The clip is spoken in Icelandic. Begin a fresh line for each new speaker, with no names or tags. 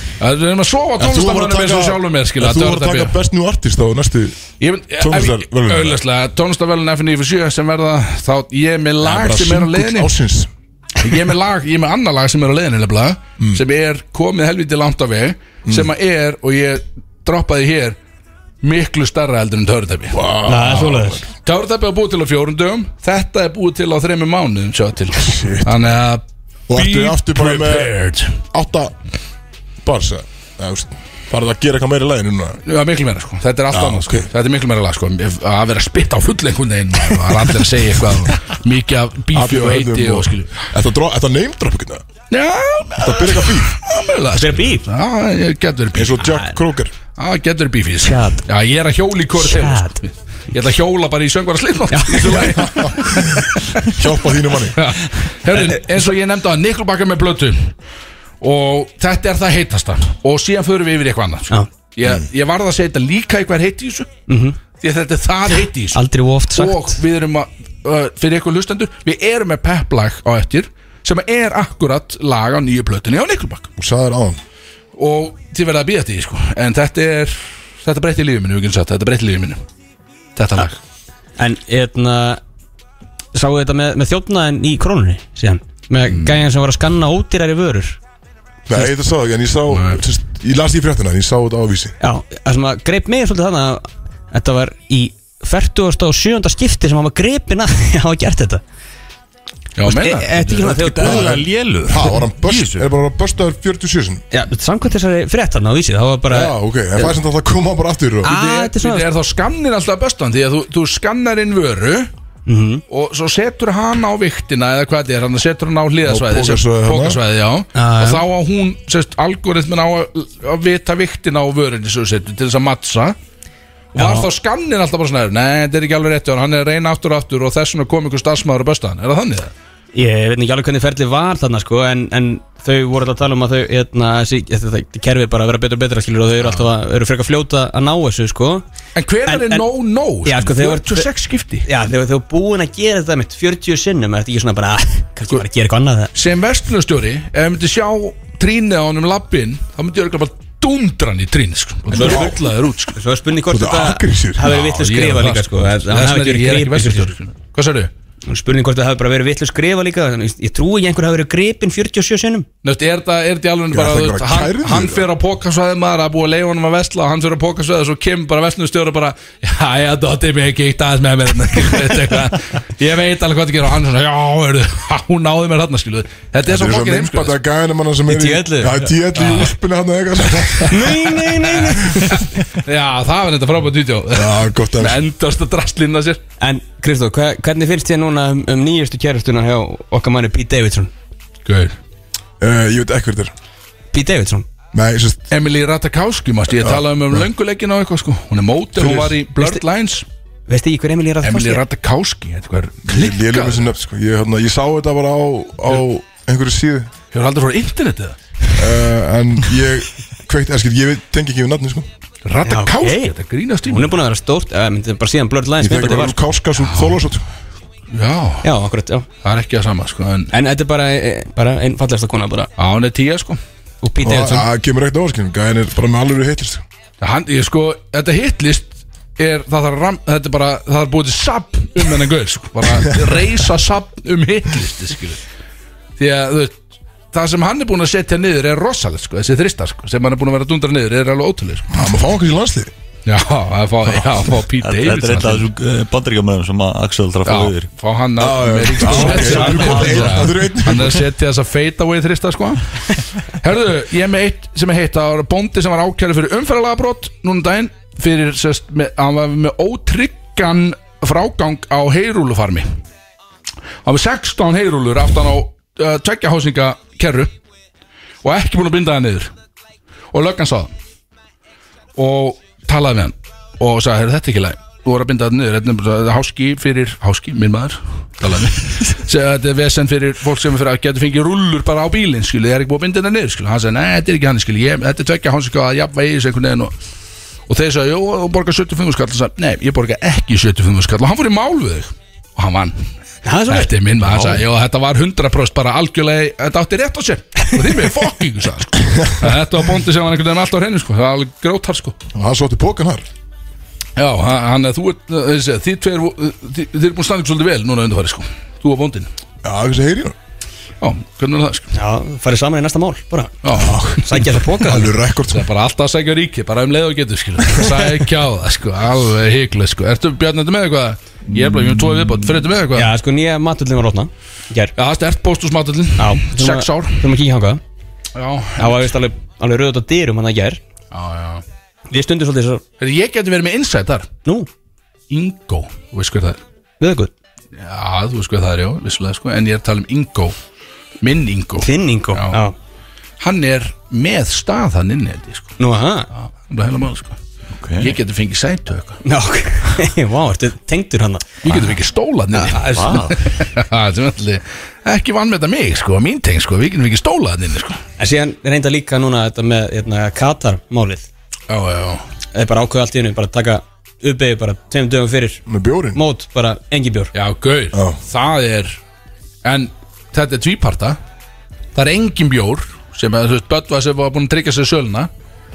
Það er um að sofa
En þú voru að
tónlistamannum eins og sjálfum
taka-
mér skilja
en þú voru að taka best new artist á næstu tónlistarverðlaun.
Tónlistarvelun Tónlistarvelun FNF7 sem verða þá ég er með lag sem er á leiðinni
Ásins
Ég er með lag, ég er með annað lag sem er á leiðinni nefnilega
Mm.
sem er komið helviti langt af veg sem að er og ég droppaði hér miklu starra heldur en törutæpi
Það er svoleiðis
Törutæpi var búið til á fjórundum þetta er búið til á þreymum mánuðum sjá til
Shit.
Þannig að
Og ertu aftur bara með
prepared
átta bars eða, eða, þú veist, farið að gera eitthvað meira í læginu núna
Já, miklu meira sko, þetta er allt
Já,
annað sko.
ok.
Þetta er miklu meira lag sko, Ef- að vera að spitta á full einhvern veginn maður, Það er allir að segja eitthvað og Mikið af bífi og heiti og skilju
Þetta er name drop ekki það
Já,
Þetta byrja eitthvað bíf
mögulega sko.
Þeir eru bíf
Já, ég getur
eins
verið bífi
og Jack Kroger
Já, getur verið bífi sko.
Shut.
Já, ég er að hjóla í hvort þeim
Shut.
sko. Ég ætla að hjóla bara í söngvara slipnátt
Hjálpa þínu manni
Hörru, eins og ég nefndi að Niklbakka með blötu Og þetta er það heitasta Og síðan förum við yfir í eitthvað annað sko.
Já. Mhm.
ég, ég varð að setja líka eitthvað heiti í þessu Því að þetta er það heiti í þessu
Aldrei of oft sagt
og við erum að uh, fyrir ykkur hlustendur, við erum með pepplag á eftir sem er akkurat lag á nýju plötunni á Niklbakk
Þú sagði þér áðan
og þið verða að býja því sko. en þetta er, þetta breytti lífið minu við getum sagt, þetta breytti lífið minu þetta lag,
En hérna Sáu þetta með, með þjófnaðin í krónunni síðan Með mm. gæjan sem var að skanna ódýrari vörur
Nei, þetta sá það ekki, en ég sá sérst, Ég las því fréttina, en ég sá þetta ávísi
Já, það sem að greip mig svolítið þannig að Þetta var í 47. skipti sem hann var greipin að því að hafa gert þetta
já meina
E- e- Þetta er ekki svona
Þetta er
þjófnaðin
alveg lélur
Ha, var hann
Í
börst,
þessu?
er bara börstaður 47 sinni?
Já, samkvæmt þessari fréttarna á vísi Það var bara
Já, ok, en það er sem þetta að koma bara aftur og
Ah.
Þetta
þetta er
er,
svona-
er þá skamnin alltaf bestan því að þú, þú skannar inn vöru
Mhm.
og svo setur hann á viktina eða hvað þetta er, hann setur hann á hliðasvæði
Á pókasvæði hana.
pókasvæði, já
hérna. Já,
og
já.
þá á hún, sérst, algoritmin á að, að vita viktina á vörunni sem þú setur til þess að mattsa og var
Já.
þá skannin alltaf bara svona nei, þetta er ekki alveg rétt hjá hann, hann er að reyna aftur og aftur og þess vegna kom ykkur starfsmaður að bestan, er það þannig það?
Ég veit ekki alveg hvernig ferlið var þarna sko en, en þau voru alltaf að tala um að þau hérna, þessi, þetta, þetta kerfi er bara að vera betra og betra skilur og þau eru alltaf að, eru frekar fljóta að ná þessu sko
En hver
En-
er
en-
no-no?
Já, sko, þegar-
46 skipti
Já, þegar þau eru búin að gera þetta mitt 40 sinnum er þetta ekki svona bara, "Ah, kannski bara að gera eitthvað annað
sem vestlunastjóri ef ég myndi sjá trínið á honum lappin þá myndi ég örgulega bara dundra hann í trínið sko. og það rullaður út sko.
Svo er spurning hvort
Þú ert aggressív.
þetta hafi verið
Já, ég er
vitlu skrifa
það,
líka sko að-
Þess
að hann hafi
vegna er ég
ekki verið
ekki
gripinn,
vestlunastjóri
skilur.
sko. hvað sérðu?
Spurning hvort það hafi bara verið vitlu skrifa líka þannig, Ég trúi ekki einhver hafi verið gripin 47 sinnum
Nöft, er þetta er þetta í alveg
Já,
bara,
það er
þú veist,
bara
hann,
kærður,
hann
það.
fyrir á pókasvæði maður að búa að leiða honum að vesla og hann fyrir á pókasvæði og svo kemur bara vestlunastjóri og bara já, já, dotti mig ekki, eitt aðeins með mér hérna." Þetta er eitthvað. ég veit alveg hvað það gerir og hann svona, já, heyrðu, hún náði mér þarna skiluðu þetta er
Þetta er
svo
svo
fokkin
minnbætt
heimskuð
að gæðinu manna sem er
T11.
Já, tíallu í úlpunni hann eitthvað
Nei, nei, nei, nei
já, það var þetta frábært vídeo
Já, gott að
endast að drastlina sér
En Kristó, hva- hvernig finnst þér núna um, um nýjastu kærastuna hjá okkar manni Pete Davidson?
Gauð
uh, Ég veit ekki hver þetta er
Pete Davidson?
Nei, sérst,
Emily Ratajkowski, mást ég talaði um um lönguleikin á eitthvað sko Hún er mótir, hún var í Blurred Lines
Veist þið ekki hver Emily Ratajkowski
Emily
er?
Ratajkowski, þetta hvað er
ég lélum
klikkað
þessi nöfn sko. ég, hérna, ég sá þetta bara á, á einhverju síðu
Hefur aldrei frá internetið það?
uh, En ég kveikt, eða skil, ég veit- tengi ekki við nafni sko.
Ratajkowski,
Já, ok.
þetta grínast í
Hún er búin að vera stórt, uh, myndi, bara síðan Blurred Lines
Ég
myndi
tengi
þetta
bara
var
sko.
úr Káskas úr Þólásótt
mér Já,
Já, akkurat, já
það er ekki að sama sko En
En þetta er bara, eh, bara einn fallegasta kona bara
á hún er tíja sko
Og Pete
Og
Davidson
það kemur ekkert áskil Gæðin er bara með alveg hitlist
Hann, ég sko, þetta hitlist er, það þarf að ram, þetta er bara, það er búið til sub um hennan gauð, sko, bara reysa sub um hitlisti, skilur því að, þú veist, það sem hann er búin að setja niður er rosalega, sko, þessi þristar, sko, sem hann er búin að vera að dundra niður er alveg ótrúlega, sko
Það maður fá okkur í landslið
Já, að fá, já, að fá Pete
Þetta
Davidson
er eitt af
alltaf.
þessum bandaríkjamöðum sem að Axel þarf að fá
Já,
yfir
fá hann að
Já, já,
með
já,
Ríkis-
já, ok,
Hann-
þú komið einn,
hann-
þú eru einn.
Hann er að setja þess að feita away þrista sko Herðu, ég er með eitt sem er heitt Það var bóndi sem var ákjæri fyrir umferðalagabrot Núna um daginn fyrir, sest, með, Hann var með ótryggan frágang á heyrúlufarmi Hann var með 16 heyrúlur Aftan á uh, tveggja hásinga kerru Og ekki búin að binda það niður Og löggan sá það og talaði við hann og sagði, "Heyrðu, þetta er ekki læg þú voru að binda þetta niður, þetta er nefnilega háski fyrir háski, minn maður, talaði við segði þetta er vesen fyrir fólk sem er fyrir að geta fengið rullur bara á bílinn, skilu, ég er ekki búið að binda þetta niður skilu, hann sagði, nei, þetta er ekki hann, skilu ég, þetta er tvekja hans ekki að jafnvægi þessu einhvern veginn og, og þeir sagði, jú, þú borgar 75 skall og sagði, nei, ég borgar ekki 75 skall og hann fór í mál við þig og hann vann
Það er svo
Þetta er minn maður, hann sagði, já þetta var 100% bara algjörlega, þetta átti rétt á sér og þeir með fokking, sagði hann, sko. þetta var bóndi sem var einhvern veginn alltaf á hreinu, sko, það var alveg grótar, sko
Hann sótti pókan þar
Já, hann hann að þú ert, þessi, þið tveir, eh, þið, þið er búin að standa ykkur svolítið vel núna undarfæri sko Þú og bóndin
Já, þessi heyri hann
Já, hvernig er það sko
Já, farið saman í næsta mál, bara
Já,
Sækja það póka
Alveg rekord sko.
það er bara alltaf að sækja ríki, bara um leið og getur skilu Sækja á það sko, alveg hiklu sko Ertu Bjarni, ertu með eitthvað? Ég er bara, ég er tóið viðbót, fyrir ertu með eitthvað?
Já, sko nýja matullin var rótna Gær
Já, það er ert bóstusmatullin,
Já,
sex ár
Þú maður kíkja hanga
Já,
Það var vist alveg, alveg rauðt á dyrum hann að gær
já, já
Við stundum svolítið svo
Heyrðu, Ég geti verið með insight þar
Nú,
Ingo, þú veist hver það er
við okkur
Já, þú veist hver það er, já, vissulega sko En ég er að tala um Ingo, minn Ingo
Finningo
Já.
Já
Hann er með stað hann inni, held ég sko
Nú, aha
Já, það er heila mál sko Ég geti fengið sætu eitthvað
Já, ok Vá, ertu tengdur hann
Ég geti fengið stóla nynni
Vá
Það er allir ekki vannmeta mig sko Mín teng sko, við getum fengið stóla nynni sko
En síðan reynda líka núna þetta með hérna, Katar-málið
Já, já, já
Það er bara ákveð allt í hennu, bara taka uppeyju bara tveim dögum fyrir
Með bjórin
Mót, bara engi bjór
Já, gaur,
Já.
það er En þetta er tvíparta Það er engin bjór sem að, þú veist, Böttva sem var búin að tryggja sér söluna